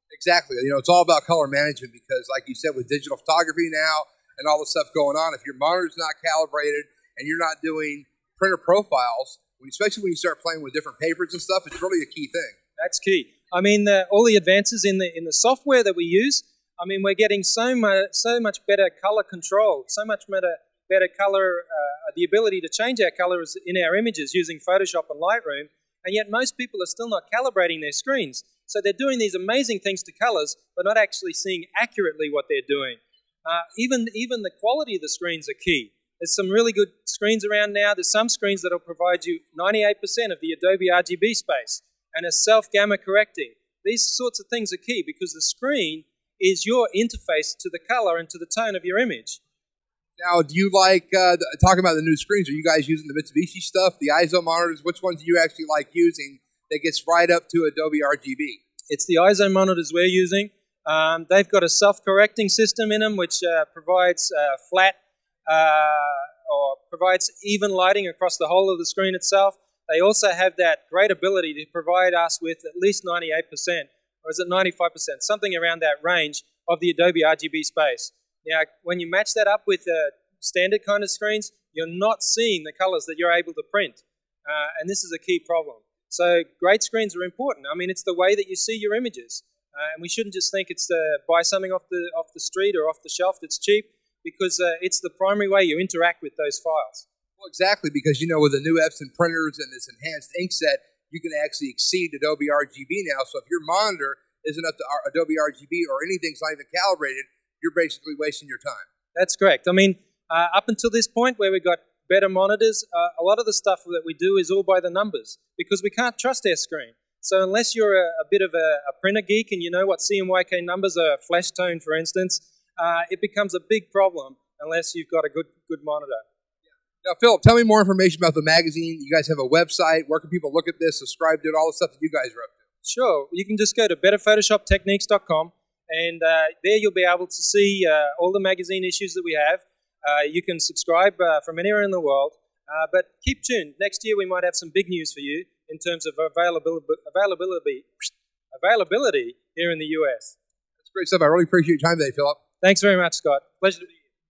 Exactly. You know, it's all about color management because, like you said, with digital photography now and all the stuff going on, if your monitor's not calibrated, and you're not doing printer profiles, especially when you start playing with different papers and stuff, it's really a key thing. That's key. I mean, the, all the advances in the in the software that we use. I mean, we're getting so much so much better color control, so much better better color, uh, the ability to change our colors in our images using Photoshop and Lightroom. And yet, most people are still not calibrating their screens. So they're doing these amazing things to colors, but not actually seeing accurately what they're doing. Uh, even even the quality of the screens are key. There's some really good screens around now. There's some screens that will provide you 98% of the Adobe RGB space and are self gamma correcting. These sorts of things are key because the screen is your interface to the color and to the tone of your image. Now, do you like uh, talking about the new screens? Are you guys using the Mitsubishi stuff, the Eizo monitors? Which ones do you actually like using that gets right up to Adobe RGB? It's the Eizo monitors we're using. Um, they've got a self-correcting system in them, which uh, provides uh, flat uh, or provides even lighting across the whole of the screen itself. They also have that great ability to provide us with at least 98%, or is it 95%, something around that range of the Adobe RGB space. Now, when you match that up with the standard kind of screens, you're not seeing the colors that you're able to print. Uh, and this is a key problem. So great screens are important. I mean, it's the way that you see your images. Uh, and we shouldn't just think it's to buy something off the, off the street or off the shelf that's cheap because uh, it's the primary way you interact with those files. Well, exactly, because you know, with the new Epson printers and this enhanced ink set, you can actually exceed Adobe RGB now. So if your monitor isn't up to Adobe RGB or anything's not even calibrated, you're basically wasting your time. That's correct. I mean, uh, up until this point where we got better monitors, uh, a lot of the stuff that we do is all by the numbers because we can't trust our screen. So unless you're a, a bit of a, a, printer geek and you know what CMYK numbers are, flash tone, for instance, uh, it becomes a big problem unless you've got a good good monitor. Now, Philip, tell me more information about the magazine. You guys have a website. Where can people look at this, subscribe to it, all the stuff that you guys are up to? Sure. You can just go to betterphotoshoptechniques.com and uh, there you'll be able to see uh, all the magazine issues that we have. Uh, you can subscribe uh, from anywhere in the world. Uh, but keep tuned. Next year we might have some big news for you in terms of availability, availability, availability here in the US. That's great stuff. I really appreciate your time today, Philip. Thanks very much, Scott. Pleasure to be here.